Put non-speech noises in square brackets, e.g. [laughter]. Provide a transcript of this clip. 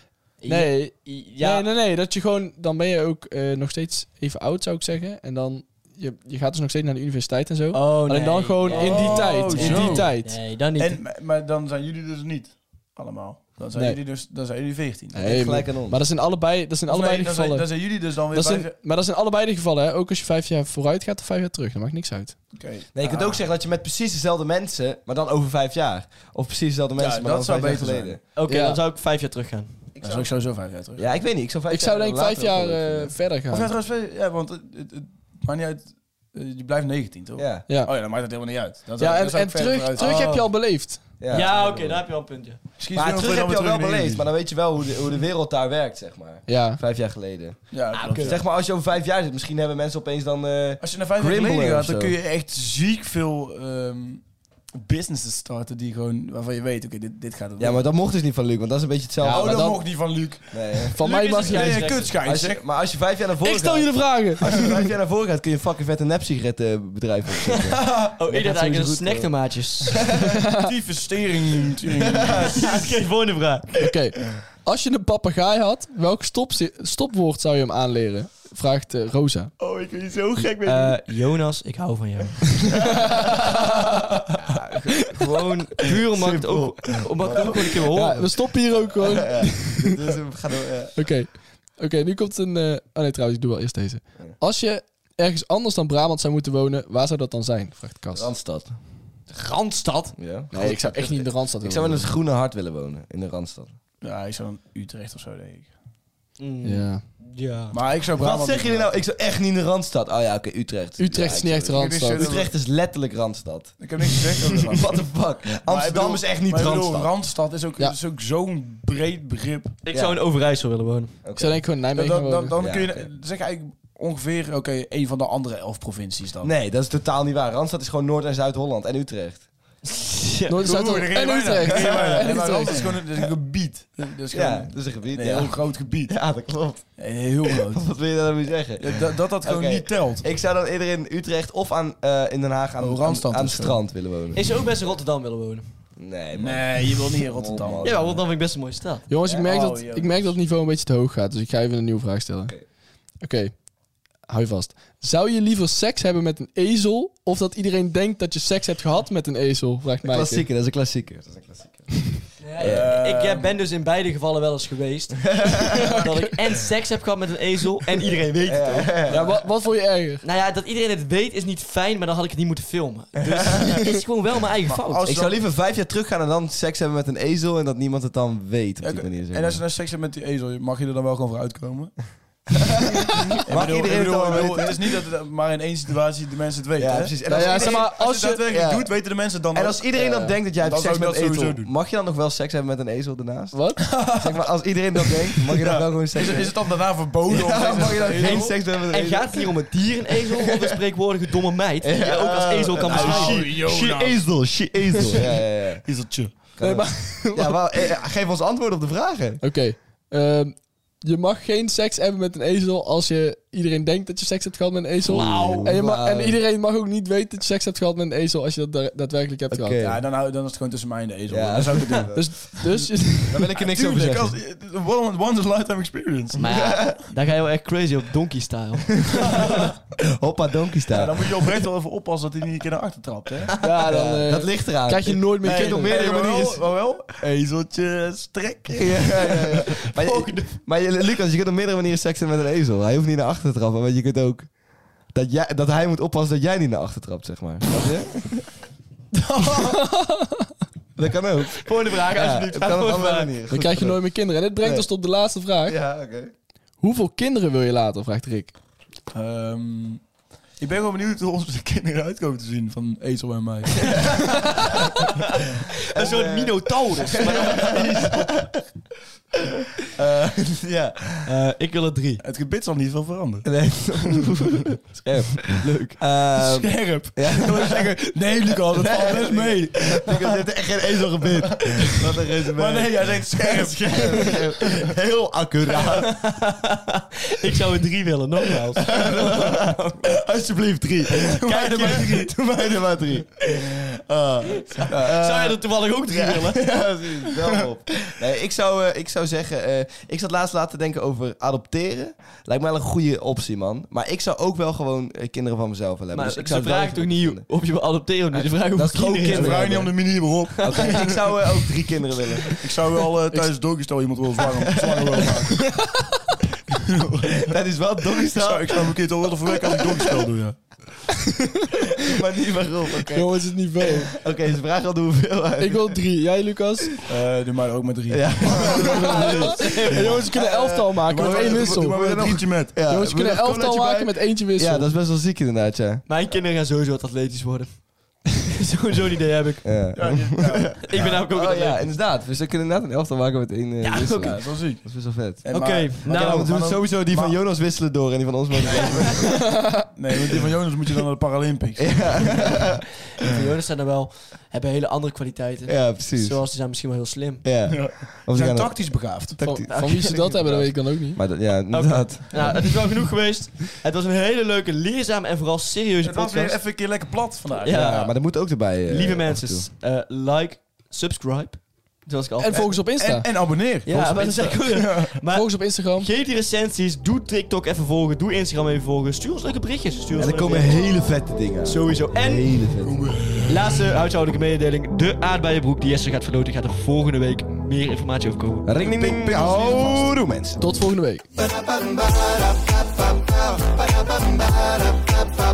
Nee, Ja, Nee, nee, nee. Dat je gewoon, dan ben je ook eh, nog steeds even oud, zou ik zeggen. En dan, je, je gaat dus nog steeds naar de universiteit en zo. Oh, Alleen dan gewoon in die Oh, tijd. In zo. die tijd. Nee, dan niet. En, maar- maar dan zijn jullie dus niet allemaal. Dan zijn, Nee. jullie, dus, dan zijn jullie 14. Nee, Denk maar, gelijk aan ons. maar dat zijn allebei, dat zijn Of allebei nee, de dan, zijn, gevallen. dan zijn jullie dus dan weer Dat zijn, vijf jaar- maar dat zijn allebei de gevallen, hè? Ook als je vijf jaar vooruit gaat of vijf jaar terug. Dat maakt niks uit. Oké. Nee, je kunt Ah. ook zeggen dat je met precies dezelfde mensen, maar dan over vijf jaar. Of precies dezelfde mensen, maar dan dat zou vijf beter jaar zijn. geleden. Oké, Ja. dan zou ik vijf jaar terug gaan. Dat is ook sowieso vijf jaar terug. Ja, ik weet niet. Ik zou vijf ik zou jaar denk ik vijf later ook jaar wel leuk eh, verder Of ja, gaan. trouwens, vijf- ja, want het, het, het maakt niet uit. Eh, je blijft 19, toch? vinden. Ja, Ja, Oh ja, dan maakt het helemaal niet uit. Dan zou- ja dan en, zou ik en verder terug, Oh. vooruit- terug Oh. heb je al beleefd. Ja, ja. oké, daar heb je al een puntje. Excuse me, Maar of terug dan heb je al weer wel terug beleefd, maar dan weet je wel hoe de, hoe de wereld daar werkt, zeg maar. Ja. Vijf jaar geleden. Ja, klopt. oké. Ja. Zeg maar, Ah, als je over vijf jaar zit, misschien hebben mensen opeens dan... eh, Als je naar vijf jaar Grimbler geleden of gaat, zo. dan kun je echt ziek veel ehm, businesses starten die gewoon, waarvan je weet, oké, dit, dit gaat het Ja, maar dat mocht dus niet van Luc, want dat is een beetje worden. hetzelfde. oh, maar dat dan- mocht niet van Luc. Nee, hè. Van Luc mij is mag een jij. grijs- Nee, zeg- kutschijn, Als je- zeg. maar als je vijf jaar naar voren Ik stel je de gaat, vragen. als je vijf jaar naar voren gaat, kun je een fucking vette nepsigarettenbedrijf opzetten. Oh, ik gaat dacht eigenlijk een sowieso goed snechtenmaatjes. Actieve [laughs] stering. Geen volgende vraag. Oké. [laughs] Als je een papegaai had, welk stop, stopwoord zou je hem aanleren? Vraagt eh, Rosa. Oh, ik ben zo gek met Eh, Jonas, ik hou van jou. Ja, ge- [laughs] gewoon puur omdat ik het ook, omdat ik het ook gewoon een keer wil Oh. Ja, horen. we stoppen hier ook gewoon. Oké. dus we gaan door, ja. Oké, nu komt een... eh, Oh nee, trouwens, ik doe wel eerst deze. Als je ergens anders dan Brabant zou moeten wonen, waar zou dat dan zijn? Vraagt Cas. Randstad. Randstad. Ja. Eh, Nee, ik zou echt niet in de Randstad Ik willen zou in het wonen. groene hart willen wonen, in de Randstad. Ja, ik zou dan Utrecht of zo, denk ik. Mm, Ja. ja. Maar ik zou Wat zeggen jullie nou? Ik zou echt niet in de Randstad. Oh ja, oké, Utrecht. Utrecht Ja, is ik niet zou- echt ik- ik- Randstad. ik- Utrecht is letterlijk Randstad. Ik heb niks [laughs] gezegd over de Randstad. What the fuck? Maar ik Amsterdam bedoel- is echt niet maar ik bedoel, Randstad. Randstad is ook, Ja. is ook zo'n breed begrip. Ik Ja. zou in Overijssel willen wonen. Ik zou denk ik gewoon Dan, Nijmegen dan, wonen. dan, Ja, dan kun je oké. zeg eigenlijk ongeveer oké, een van de andere elf provincies dan. Nee, dat is totaal niet waar. Randstad is gewoon Noord- en Zuid-Holland en Utrecht. Ja. Noord- en Zuid-Holland Oeh, daar ging en je bijna. Daar Utrecht. ging je bijna. [laughs] En Nee, maar Utrecht. Rand is gewoon een, dat is een gebied. Dat is Ja, gewoon dat is een gebied. een ja. heel groot gebied. Ja, dat klopt. Een heel groot. [laughs] Wat wil je daar nou mee zeggen? Ja, dat, dat dat gewoon Oké. niet telt. Ik zou dan eerder in Utrecht of aan, eh, in Den Haag aan, Oh, aan, Randstad aan het of zo. strand willen wonen. Ik zou ook best in Rotterdam willen wonen. Nee, man. Nee, je wil niet in Rotterdam. Oh, man. Ja, maar Rotterdam vind ik best een mooie stad. Jongens, ik merk, Oh, dat, jongens. ik merk dat het niveau een beetje te hoog gaat. Dus ik ga even een nieuwe vraag stellen. Oké, Oké. hou je vast. Zou je liever seks hebben met een ezel... of dat iedereen denkt dat je seks hebt gehad met een ezel? Vraagt mij. Klassieker, dat is een [laughs] klassieker. Dat is een klassieker. Ja, ik eh, ben dus in beide gevallen wel eens geweest. dat ik en seks heb gehad met een ezel en iedereen weet het. ook. Ja, wat, wat vond je erger? Nou ja, dat iedereen het weet is niet fijn, maar dan had ik het niet moeten filmen. Dus het is gewoon wel mijn eigen fout. als- Ik zou liever vijf jaar terug gaan en dan seks hebben met een ezel en dat niemand het dan weet op Ja, die manier. Zeg En maar. als je nou seks hebt met die ezel, mag je er dan wel gewoon voor uitkomen? Mag Ik bedoel- iedereen ik bedoel, het dan ik bedoel, weten? Het is niet dat het maar in één situatie de mensen het weten. Ja, hè? precies. En Nou als, ja, iedereen, zeg maar, als Als, je het je... daadwerkelijk ja. doet, weten de mensen het dan en ook. als iedereen dan Ja. denkt dat jij hebt Dan zou seks ik met dat sowieso ezel, doen. mag je dan nog wel seks hebben met een ezel daarnaast? Wat? Zeg maar, als iedereen dat denkt, mag je dan wel gewoon seks Is, het- hebben? is het dan daarna verboden? om Ja, seks mag je dan te hebben? geen seks hebben met een En ezel? gaat het hier om het dier, een ezel, of een spreekwoordige domme meid die je ook als ezel Nou, kan beschrijven? Oh, Jona. ezel, she ezel. Ja, ja, ja. Ezeltje. Nee, maar... Ja, maar, eh, geef ons antwoord op de vragen. Oké. ehm, je mag geen seks hebben met een ezel als je iedereen denkt dat je seks hebt gehad met een ezel. Wauw. En, je ma- en Wauw. iedereen mag ook niet weten dat je seks hebt gehad met een ezel als je dat da- daadwerkelijk hebt Oké. gehad. Ja, dan, hou- dan is het gewoon tussen mij en de ezel. Ja. Dat zou ik [laughs] het doen. Dus, dus je- Daar wil ik er niks over Tuurlijk, zeggen. als, eh, one- once in a lifetime experience. Maar ja, daar ga je wel echt crazy op donkey style. Hoppa, donkey staan. Ja, dan moet je oprecht wel even oppassen dat hij niet een keer naar achter trapt. [laughs] Hè? ja, dan eh, dat ligt eraan. krijg je nooit meer Nee, kinderen. op meerdere maar wel- manieren. maar wel, ezeltje strekken. [laughs] Ja, ja, ja, ja. Maar, je, maar je- Lucas, je kunt op meerdere manieren seksen met een ezel. Hij hoeft niet naar achter te trappen, want je kunt ook... Dat, jij, dat hij moet oppassen dat jij niet naar achter trapt, zeg maar. Snap je? dat kan ook. Volgende vraag, Ja, alsjeblieft. het Ga kan op voor andere vragen. manieren. Dan krijg je nooit meer kinderen. En dit brengt Nee. ons tot de laatste vraag. Ja, oké. Hoeveel kinderen wil je later? Vraagt Rick. Ehm, ik ben gewoon benieuwd hoe onze kinderen uitkomen te zien van [laughs] Ezel en mij. Een soort minotaurus. [laughs] Eh, ja. Eh, ik wil er drie. Het gebit zal niet veel veranderen. Nee. Scherp. [laughs] Leuk. Ehm, [laughs] Scherp. [laughs] ja. Ik wil zeggen, nee Lucas, het valt best mee. Lucas heeft echt geen ezelgebit. Wat een resume. Maar nee, jij [laughs] zegt scherp. Heel accuraat. Ik zou er drie willen, nogmaals. [laughs] Alsjeblieft, drie. Doe mij er maar drie. Doe mij er maar drie. Ah. Eh, Zou je er toevallig ook drie willen? ja, precies. Bel me op. Nee, ik, zou, eh, ik zou zeggen, eh, ik zat laatst laten denken over adopteren. Lijkt mij wel een goede optie, man. Maar ik zou ook wel gewoon eh, kinderen van mezelf willen hebben. Maar dus ik ze zou het wel vraagt toch even niet willen. of je wil adopteren of niet. Ze vragen hoeveel is gewoon kinderen je Ik hebt. kinderen. vraag niet om de manier waarop. Oké, ik zou eh, ook drie kinderen [laughs] willen. Ik zou wel eh, tijdens Doggystal iemand willen zwanger, [laughs] zwanger willen maken. Dat is wel Ik zou, doggystyle, ik zou mijn kind al willen verwekken als ik Doggystal doe, ja. maar niet waarom. Oké, Jongens, het [laughs] niveau. Oké, ze vragen al de hoeveelheid. Ik wil drie. Jij, Lucas? Eh, doe maar ook met [laughs] drie. Ja. Eh, En jongens, we kunnen elftal maken Doe met maar- één doe- Doe maar wissel. weer een drietje met. Ja, Jongens, we wil je kunnen nog een elftal colaatje bij? maken met eentje wissel. Ja, dat is best wel ziek inderdaad, ja. Mijn kinderen gaan sowieso wat atletisch worden. [laughs] Sowieso een idee heb ik. Ja, Ja, ja, ja. Ik ben namelijk ook Oh, een ja atleet. inderdaad. Dus we kunnen inderdaad een elftal maken met één eh, Ja, wisselaar. oké. dat is wel ziek. Dat is best wel vet. Eh, Oké, maar- nou, Ja, we maar doen dan- sowieso die van maar- Jonas wisselen door en die van ons mogen Nee, want die van Jonas moet je dan naar de Paralympics. Die van Jonas zijn er wel, hebben hele andere kwaliteiten. Ja, precies. Zoals die zijn misschien wel heel slim. Ja. Ja. Of Ze ze zijn gaan tactisch begaafd. Van, tactisch. van [laughs] wie ze dat hebben, dat weet ik dan ook niet. Maar dat, ja, inderdaad. Nou, het is wel genoeg geweest. Het was een hele leuke, leerzame en vooral serieuze Het was weer podcast. even een keer lekker plat vandaag. Ja. Ja, maar dat moet ook erbij. eh, Lieve af en mensen, toe. eh, like, subscribe. Zoals ik al. En volgens op Insta. En, en abonneer. ja, maar dat is echt goed. [laughs] Maar Volgens op Instagram. geef die recensies, doe TikTok even volgen, doe Instagram even volgen. Stuur ons leuke berichtjes. Stuur ons En er leuke komen berichtjes. hele vette dingen. aan. Sowieso. En Hele vette dingen. laatste huishoudelijke mededeling. De aardbeienbroek die Jesse gaat verloten gaat er volgende week meer informatie over komen. Ring, ding, ding. Houdoe, mensen. Tot volgende week.